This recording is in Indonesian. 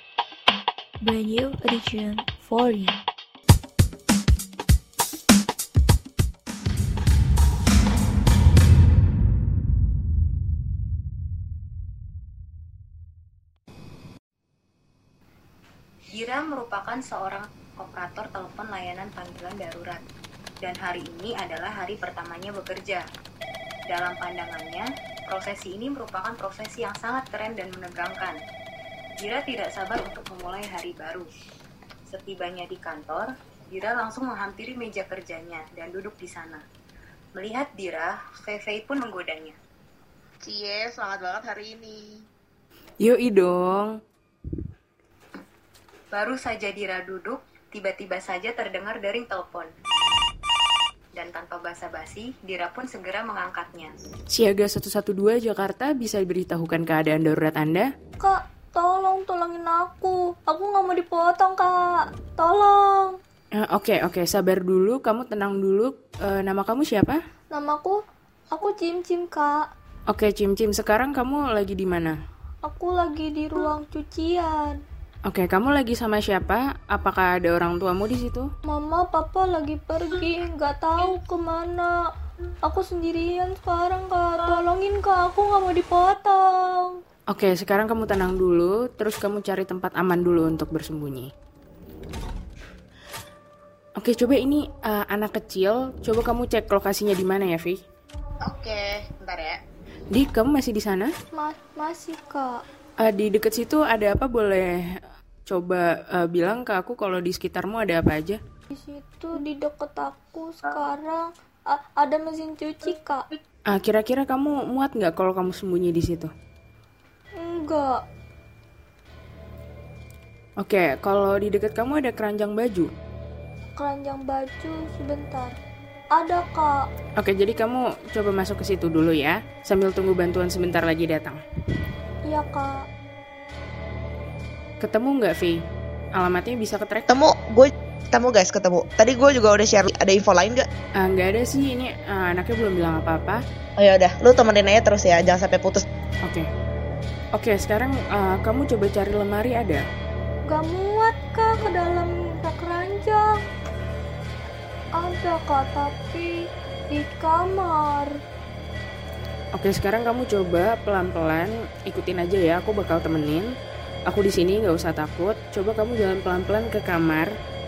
Brand new edition for you. Gira merupakan seorang operator telepon layanan panggilan darurat dan hari ini adalah hari pertamanya bekerja. Dalam pandangannya, prosesi ini merupakan prosesi yang sangat keren dan menegangkan. Gira tidak sabar untuk memulai hari baru. Setibanya di kantor, Gira langsung menghampiri meja kerjanya dan duduk di sana. Melihat Dira, Fei pun menggodanya. Cie, semangat banget hari ini. Yoi dong. Baru saja Dira duduk, tiba-tiba saja terdengar dering telepon. Dan tanpa basa-basi, Dira pun segera mengangkatnya. Siaga 112 Jakarta bisa diberitahukan keadaan darurat Anda. Kak, tolong tolongin aku. Aku nggak mau dipotong, Kak. Tolong. Eh, Oke, oke, sabar dulu, kamu tenang dulu. Eh, nama kamu siapa? Namaku, aku Cim Cim, Kak. Oke, Cim Cim, sekarang kamu lagi di mana? Aku lagi di ruang cucian. Oke, kamu lagi sama siapa? Apakah ada orang tuamu di situ? Mama, papa lagi pergi, nggak tahu kemana. Aku sendirian sekarang, Kak. Tolongin, Kak. Aku nggak mau dipotong. Oke, sekarang kamu tenang dulu, terus kamu cari tempat aman dulu untuk bersembunyi. Oke, coba ini eh, anak kecil, coba kamu cek lokasinya di mana ya, Vi? Oke, bentar ya. Di, kamu masih di sana? Ma- masih, Kak. Eh, di deket situ ada apa boleh coba eh, bilang ke aku kalau di sekitarmu ada apa aja? Di situ, di deket aku sekarang a- ada mesin cuci, Kak. Ah, kira-kira kamu muat nggak kalau kamu sembunyi di situ? Enggak. Oke, kalau di deket kamu ada keranjang baju. Keranjang baju sebentar. Ada, Kak. Oke, jadi kamu coba masuk ke situ dulu ya, sambil tunggu bantuan sebentar lagi datang. Iya, Kak. Ketemu nggak, Vi? Alamatnya bisa Eh, ke track? Ketemu, gue ketemu guys, ketemu. Tadi gue juga udah share, ada info lain gak? Ah, nggak ada sih, ini ah, anaknya belum bilang apa-apa. Oh ya udah, lu temenin aja terus ya, jangan sampai putus. Oke. Oke, sekarang ah, kamu coba cari lemari ada. Gak muat, Kak, ke dalam rak keranjang. Ada, Kak, tapi di kamar. Oke, sekarang kamu coba pelan-pelan ikutin aja ya. Aku bakal temenin. Aku di sini nggak usah takut. Coba kamu jalan pelan-pelan ke kamar,